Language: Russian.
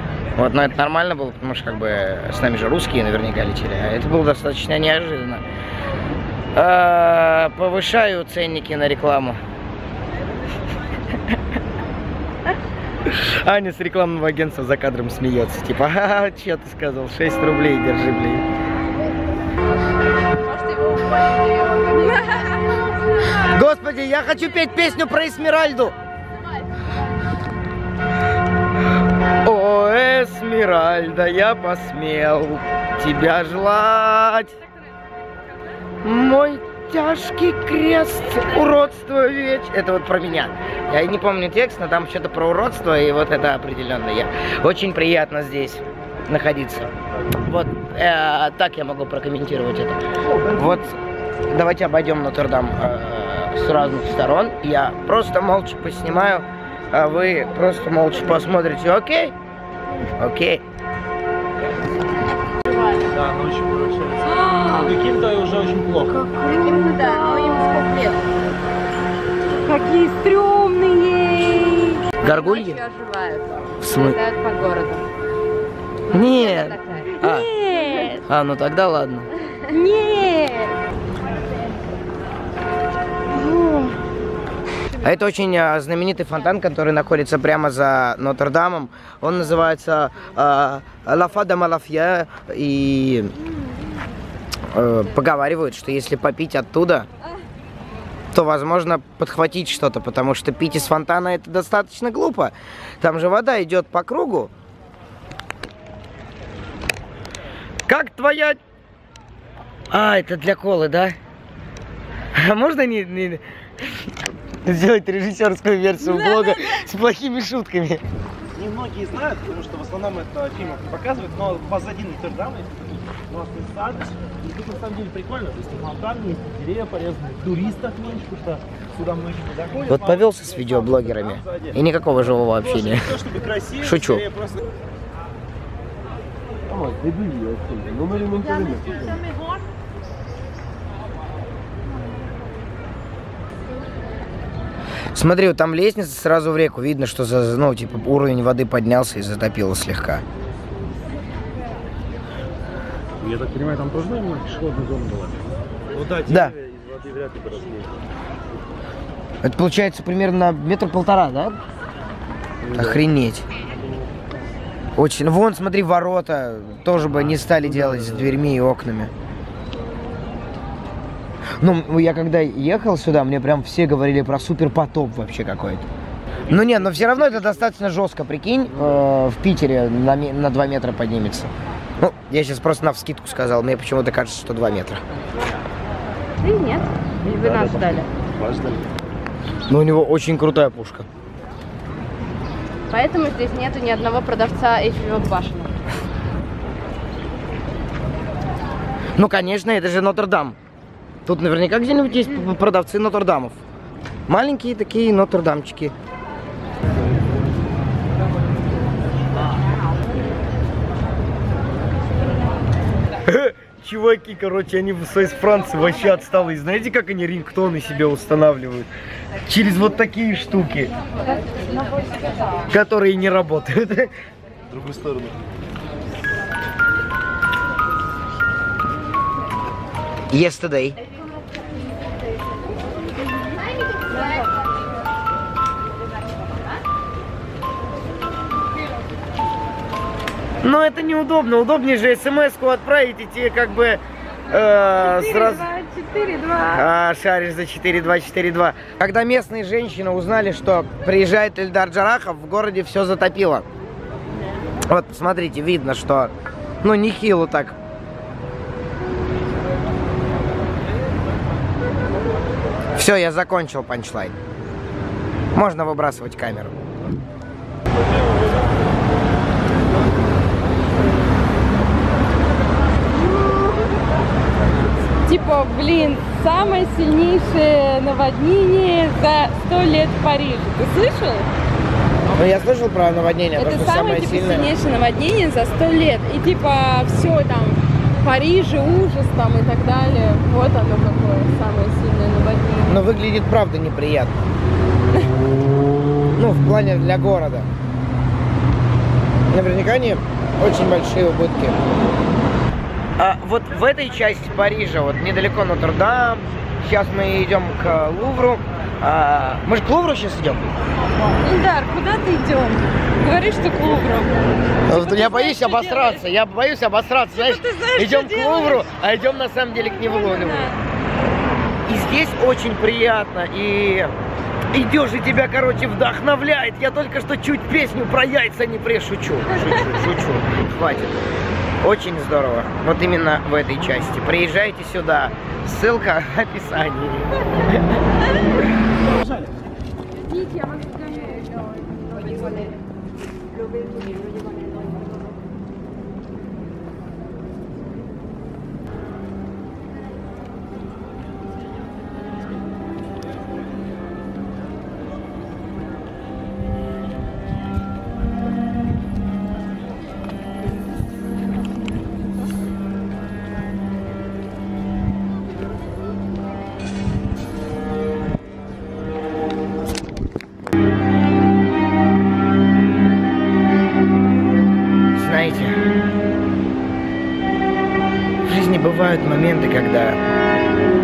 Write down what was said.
Вот, но это нормально было, потому что как бы с нами же русские наверняка летели. А это было достаточно неожиданно. А, повышаю ценники на рекламу. Аня с рекламного агентства за кадром смеется. Типа, ага, че ты сказал? 6 рублей, держи, блин. Господи, я хочу петь песню про Эсмеральду. О, Эсмеральда, я посмел тебя желать. Мой тяжкий крест, уродство веч. Это вот про меня. Я не помню текст, но там что-то про уродство, и вот это определенно я. Очень приятно здесь находиться. Вот э, так я могу прокомментировать это. Вот давайте обойдем Нотр-Дам э, с разных сторон. Я просто молча поснимаю, а вы просто молча посмотрите. Окей? Окей. Да, очень превращается. Каким-то уже очень плохо. Каким-то да, но им сколько лет. Какие стрёмные! Горгульи? Ночью оживают. В смысле? Летают по городу. Нет. А, Нет! а, ну тогда ладно. Нет! А это очень а, знаменитый фонтан, который находится прямо за Нотр-Дамом. Он называется а, Ла Фа де Малафье. И э, поговаривают, что если попить оттуда, то возможно подхватить что-то, потому что пить из фонтана это достаточно глупо. Там же вода идет по кругу. Как твоя... А, это для колы, да? А можно не, не- сделать режиссерскую версию блога с плохими шутками? Немногие знают, потому что в основном это в фильмах не показывают, но позади Нотр-Дама есть классный сад. И тут на самом деле прикольно, то есть фонтан есть, деревья порезаны, туристов меньше, потому что сюда многие не заходят. Вот повелся с видеоблогерами. И никакого живого общения. не то, чтобы красиво, Шучу. скорее просто Смотри, вот там лестница сразу в реку. Видно, что за, ну, типа, уровень воды поднялся и затопило слегка. Я так понимаю, там тоже, наверное, пешеходная зона была. Ну да, Да. деревья из воды вряд ли бы. Это получается примерно метр полтора, да? Охренеть. Очень. Вон, смотри, ворота тоже бы не стали делать с дверьми и окнами. Ну, я когда ехал сюда, мне прям все говорили про супер потоп вообще какой-то. Ну нет, но все равно это достаточно жестко, прикинь, э, в Питере на, на 2 метра поднимется. Ну, я сейчас просто на вскидку сказал, мне почему-то кажется, что 2 метра. Ты нет. И вы нас ждали. Вас ждали. Но у него очень крутая пушка. Поэтому здесь нету ни одного продавца Эйфелевых башен. Ну, конечно, это же Нотр-Дам. Тут наверняка где-нибудь есть продавцы Нотр-Дамов. Маленькие такие Нотр-Дамчики. Чуваки, короче, они из Франции вообще отсталые. Знаете, как они рингтоны себе устанавливают? Через вот такие штуки, которые не работают. В другую сторону. Yesterday. Но это неудобно. Удобнее же смс-ку отправить и тебе как бы э, сразу... 4, 2. А, шаришь за 4-2-4-2. Когда местные женщины узнали, что приезжает Эльдар Джарахов, в городе все затопило. Вот, посмотрите, видно, что, ну, нехило так. Все, я закончил панчлайн. Можно выбрасывать камеру. Типа, блин, самое сильнейшее наводнение за сто лет в Париже. Ты слышал? Ну, я слышал про наводнение, то, Это что самое, самое типа, сильное. сильнейшее наводнение за сто лет. И типа все там в Париже ужас там и так далее. Вот оно какое самое сильное наводнение. Но выглядит правда неприятно. Ну, в плане для города. Наверняка они очень большие убытки. А вот в этой части Парижа, вот недалеко Нотр-Дам, сейчас мы идем к Лувру. А, мы же к Лувру сейчас идем. Индар, куда ты идем? Говоришь, что к Лувру. Вот я ты боюсь знаешь, обосраться, я боюсь обосраться. Знаешь, знаешь, идем к Лувру, делаешь? а идем на самом деле к. Именно. И здесь очень приятно, и идешь, и тебя, короче, вдохновляет. Я только что чуть песню про яйца не пришучу. Шучу, шучу. Хватит. Очень здорово. Вот именно в этой части. Приезжайте сюда. Ссылка в описании.